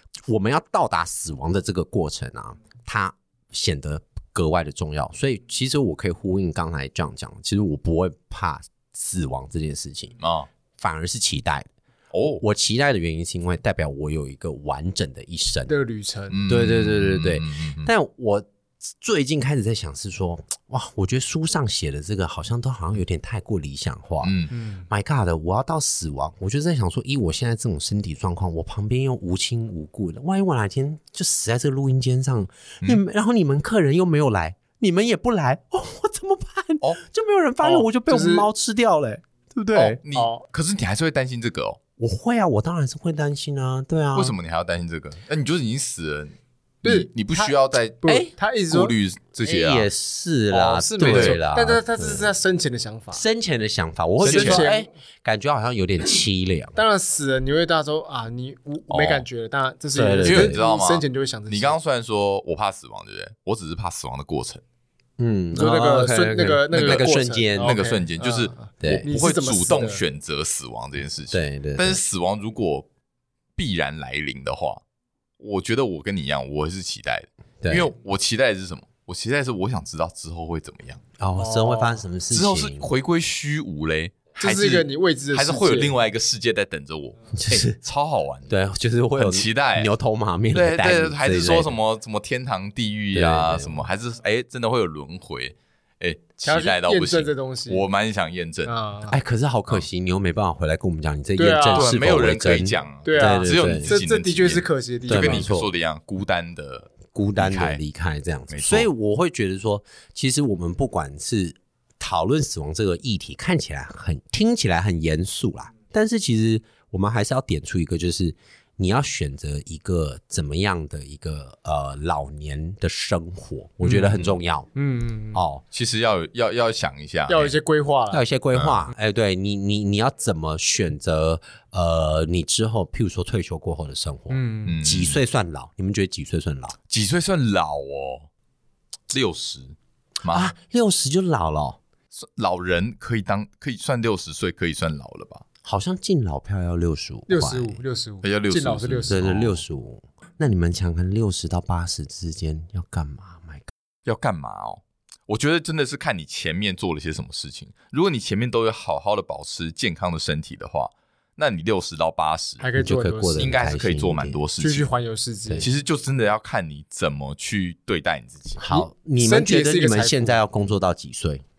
我们要到达死亡的这个过程啊，它显得格外的重要。所以其实我可以呼应刚才这样讲，其实我不会怕死亡这件事情，啊反而是期待。哦，我期待的原因是因为代表我有一个完整的一生，这个旅程，嗯对对对对对嗯嗯嗯嗯但我最近开始在想是说，哇，我觉得书上写的这个好像都好像有点太过理想化。嗯，嗯， My God！我要到死亡，我就在想说，以我现在这种身体状况，我旁边又无亲无故的，万一我哪天就死在这个录音间上，嗯你们、然后你们客人又没有来，你们也不来，哦，我怎么办？哦就没有人发现，哦我就被我就们是猫吃掉了欸、对不对？哦，你哦可是你还是会担心这个哦？我会啊，我当然是会担心啊，对啊。为什？么你还要担心这个？那、你就是已经死了，对你你不需要再不哎，他一直顾说虑这些啊。也是啦，哦是没对错啦，但是他这是他生前的想法。生前的想法，我会觉得生说，前哎、感觉好像有点凄凉。当然死了，你会大家说啊，你无没感觉了。当然，这是对对对因为你知道吗生前就会想这些。你刚刚虽然说我怕死亡，对不对？我只是怕死亡的过程，嗯，说那个哦，OK，瞬 OK 那个那个个过瞬程间哦那个 OK，瞬间就是嗯嗯对你不是会怎么主死的动选择死亡这件事情。对对对，但是死亡如果必然来临的话，我觉得我跟你一样，我是期待的，对因为我期待的是什么？我期待的是我想知道之后会怎么样，啊，我生会发生什么事哦情？之后是回归虚无嘞，这还是一个你未知的世界，还是会有另外一个世界在等着我，就是欸超好玩的。对，就是会有很期待牛头马面对的待遇之类对，的，还是说什么什么天堂地狱对啊，对什么还是哎，真的会有轮回。哎，期想要去待到不验行证，这东西，我蛮想验证，啊，哎，可是好可惜，你又没办法回来跟我们讲你这对啊验证嗯对是啊，否没有为人可以真讲啊，对啊只有对你这自己这能的体确验是可惜的地就方，跟没你错说的一样，孤单的，孤单离开的离开这样子没。错所以我会觉得说，其实我们不管是讨论死亡这个议题，看起来很听起来很严肃啦，但是其实我们还是要点出一个，就是你要选择一个怎么样的一个呃老年的生活，我觉得很重要、嗯，嗯，嗯哦。其实要有要要想一下，要有一些规划要有了一，些规划，哎、对你，你你要怎么选择？呃，你之后，譬如说退休过后的生活，嗯，嗯几岁算老？你们觉得几岁算老几岁算老哦？六十吗啊？？六十就老了哦、算老人可以当可以算六十岁，可以算老了吧？好像敬老票要六十五，六十五，六十五，要65敬老是六对十，对，六十五。那你们想看六十到八十之间要干嘛？My God，要干嘛哦？我觉得真的是看你前面做了些什么事情。如果你前面都有好好的保持健康的身体的话，那你六十到八十还可以你就做可以很多过事得应该还是可以做蛮多事继续情。环游世界。其实就真的要看你怎么去对待你自己。好，你你们身体也是觉得一个你们财富啊现在要工作到几岁？